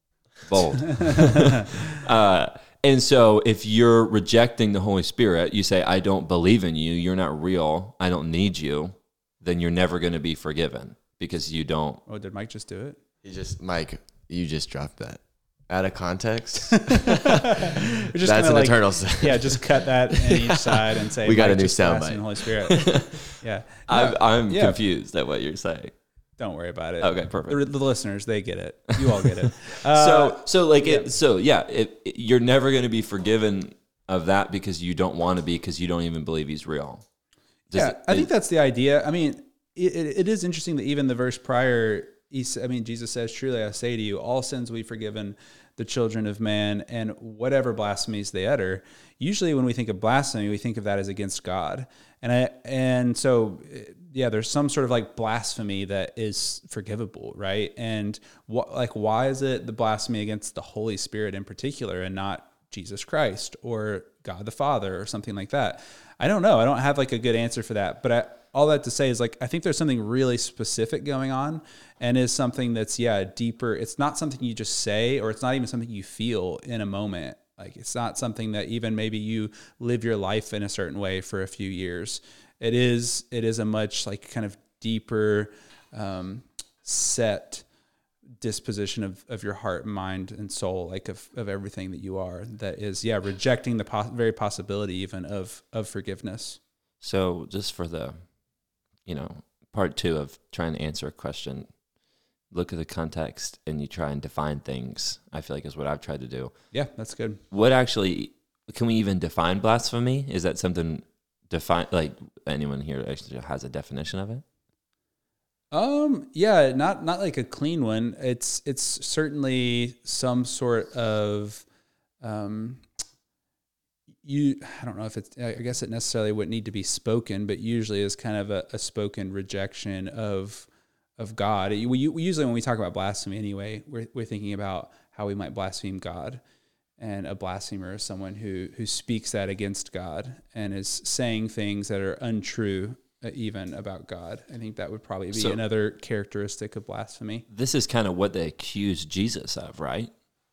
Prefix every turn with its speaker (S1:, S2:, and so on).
S1: bold. uh, and so if you're rejecting the Holy Spirit, you say, I don't believe in you, you're not real, I don't need you, then you're never going to be forgiven because you don't.
S2: Oh, did Mike just do it?
S3: You just, Mike, you just dropped that. Out of context,
S2: We're just
S3: that's
S2: gonna,
S3: an
S2: like,
S3: eternal sin.
S2: yeah, just cut that on each side and say
S3: We got
S2: Mike
S3: a new
S2: just
S3: sound
S2: blasphemed the Holy Spirit. Yeah,
S1: I'm, I'm
S2: yeah.
S1: confused at what you're saying.
S2: Don't worry about it.
S1: Okay, perfect.
S2: The, the listeners, they get it. You all get it. Uh,
S1: so, so like,
S2: yeah.
S1: it, so yeah, it, it- you're never going to be forgiven of that because you don't want to be because you don't even believe he's real. Does
S2: yeah, I think that's the idea. I mean, it is interesting that even the verse prior, he, I mean, Jesus says, "Truly I say to you, all sins we've forgiven the children of man, and whatever blasphemies they utter. Usually, when we think of blasphemy, we think of that as against God, and I and so yeah, there's some sort of like blasphemy that is forgivable, right? And what like why is it the blasphemy against the Holy Spirit in particular, and not Jesus Christ or God the Father or something like that? I don't know. I don't have like a good answer for that, but I, all that to say is like I think there's something really specific going on and is something that's yeah, deeper. It's not something you just say or it's not even something you feel in a moment. Like it's not something that even maybe you live your life in a certain way for a few years. It is it is a much like kind of deeper um, set disposition of, of your heart, mind, and soul, like of, of everything that you are. That is, yeah, rejecting the pos- very possibility even of of forgiveness.
S1: So just for the, you know, part two of trying to answer a question, look at the context and you try and define things. I feel like is what I've tried to do.
S2: Yeah, that's good.
S1: What actually can we even define blasphemy? Is that something define like anyone here actually has a definition of it?
S2: Um, yeah, not not like a clean one. It's it's certainly some sort of um you I don't know if it's I guess it necessarily wouldn't need to be spoken, but usually is kind of a, a spoken rejection of of God. We, we usually when we talk about blasphemy anyway, we're we're thinking about how we might blaspheme God. And a blasphemer is someone who who speaks that against God and is saying things that are untrue uh, even about God. I think that would probably be
S1: So-
S2: another characteristic of blasphemy.
S1: This is kind of what they accused Jesus of, right?